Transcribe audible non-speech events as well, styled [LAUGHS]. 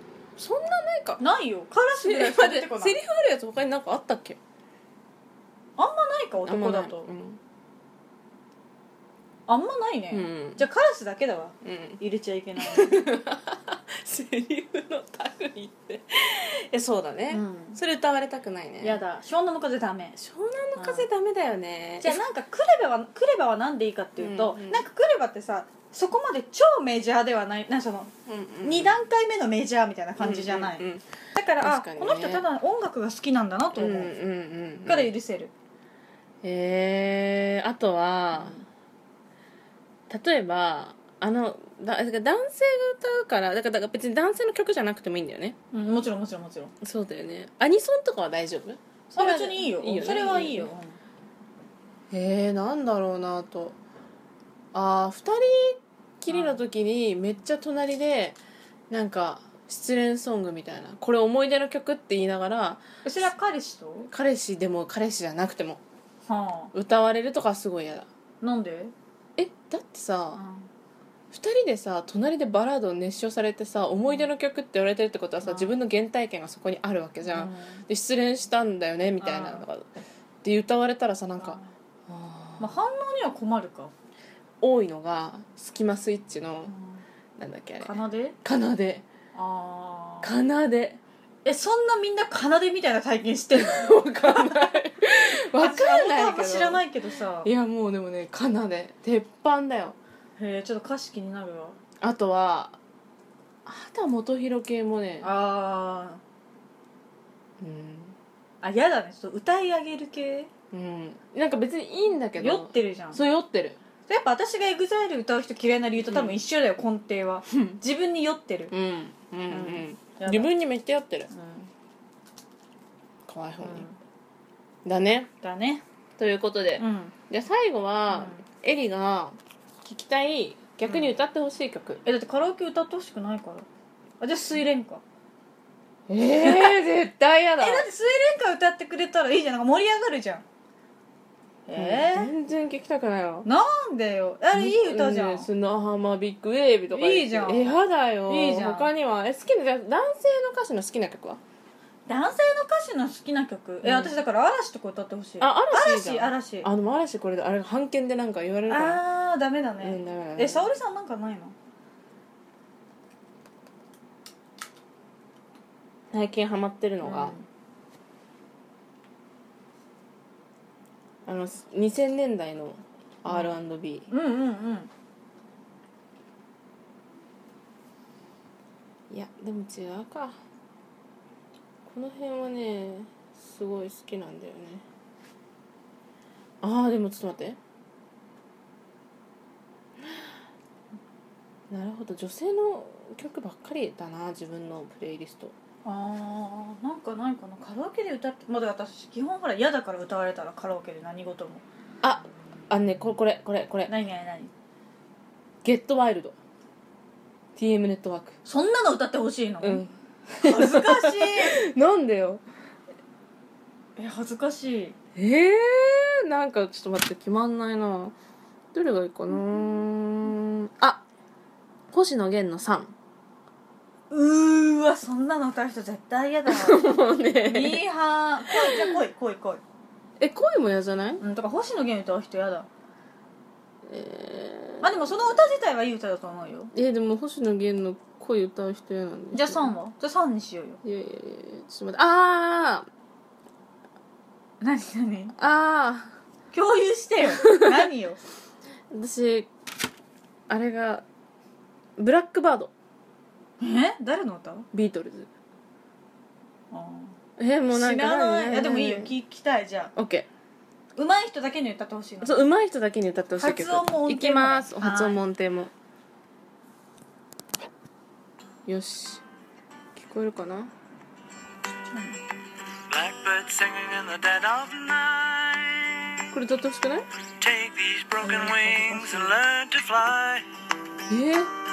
そんなない [LAUGHS] かないよカラスえぐらいし待っか出ててこなセいリフあるやつ他に何かあったっけあんまないか男だとあんまないあんまないね、うんうんじゃあカラスだけだわうん入れちゃいけない、セリフの類って [LAUGHS] えそうだねうんそれ歌われたくないねやだ湘南の風ダメ湘南の風ダメだよねじゃあなんかクレバはクレバはなんでいいかっていうと、うんうんなんかクレバってさそこまで超メジャーではないなんかその2段段階目のメジャーみたいな感じじゃない、うんだからあ確かにねこの人ただ音楽が好きなんだなとうん思うう、んうんうんから許せる、えー、あとは例えばあのだだから男性が歌うからだからだから別に男性の曲じゃなくてもいいんだよねうん、もちろんもちろんもちろんそうだよねアニソンとかは大丈夫それは別にいいよそれはいいよ、えー、なんだろうなとああ2人きりの時にめっちゃ隣でなんか失恋ソングみたいなこれ思い出の曲って言いながらそれは彼氏と彼氏でも彼氏じゃなくてもは歌われるとかはすごい嫌だあなんでえだってさあ2人でさ隣でバラードを熱唱されてさ思い出の曲って言われてるってことはさうん自分の原体験がそこにあるわけじゃん、で失恋したんだよねみたいなのがで歌われたらさなんか、あーまあ、反応には困るか多いのがスキマスイッチのなんだっけあれ奏で奏でああ奏でえそんなみんな奏でみたいな体験してるの [LAUGHS] わかんないわかんない私あけんまど知らないけどさいやもうでもね奏で鉄板だよへえちょっと歌詞気になるわあとはあとは元宏系もねあうーあやだねちょっと歌い上げる系ん、うん、なんか別にいいんだけど酔ってるじゃんそう酔ってるやっぱ私が EXILE 歌う人嫌いな理由と多分一緒だよ、根底はうん自分に酔ってる、うんうんううんんやだ自分にめっちゃ酔ってるうんかわいそうに、うだねんだねということで、うんじゃあ最後うんは、エリが聴きたい逆に歌ってほしい曲、えだってカラオケ歌ってほしくないからあじゃあ「睡蓮花」えー、絶対嫌だえだって「睡蓮花」歌ってくれたらいいじゃんなんか盛り上がるじゃんえー、全然聴きたくないわなんでよあれいい歌じゃん、う砂浜ビッグウェーブとか言っていいじゃんえやだよいいじゃん他にはえ好きなじゃあ男性の歌手の好きな曲は男性の歌手の好きな曲、えうん私だから嵐とか歌ってほしいあ嵐じゃ嵐ん嵐ああの嵐これであれ半券でなんか言われるからあーダメだね、うんダメだねえ沙織さんなんかないの最近ハマってるのが、あの2000年代の R&B、うん、うんうんうんいやでも違うかこの辺はねすごい好きなんだよねああでもちょっと待ってなるほど女性の曲ばっかりだな自分のプレイリストあーなんかないかなカラオケで歌ってまだ私基本ほら嫌だから歌われたらカラオケで何事もああのねこれこれこれこれ何何何「ゲットワイルド TM ネットワークそんなの歌ってほしいの、うん恥ずかしい [LAUGHS] なんでよえ恥ずかしいえー、なんかちょっと待って決まんないなどれがいいかなあ星野源の「さんうーわそんなの歌う人絶対嫌だミ」 [LAUGHS] もうねーハー来いじゃあ来い来い来いえ声も嫌じゃないうんとか星野源歌う人嫌だえまあでもその歌自体はいい歌だと思うよー、えでも星野源の声歌う人嫌なんですよじゃあ3はじゃあ3にしようよいやいやいやちょっと待ってあー何何あ共有してよ何よー私あれが「ブラックバードえ誰の歌あ」ビートルズーえもうなんか知らない何いやでもいいよ聞聞きたいじゃオッケあ上手い人だけに歌ってほしいのーそう上手い人だけに歌ってほしい曲発音も音程もいきますはい発音も音程もよし聞こえるかな Blackbird singing in the dead of night. これ歌ってほしくない Take these broken wings and learn to fly えー、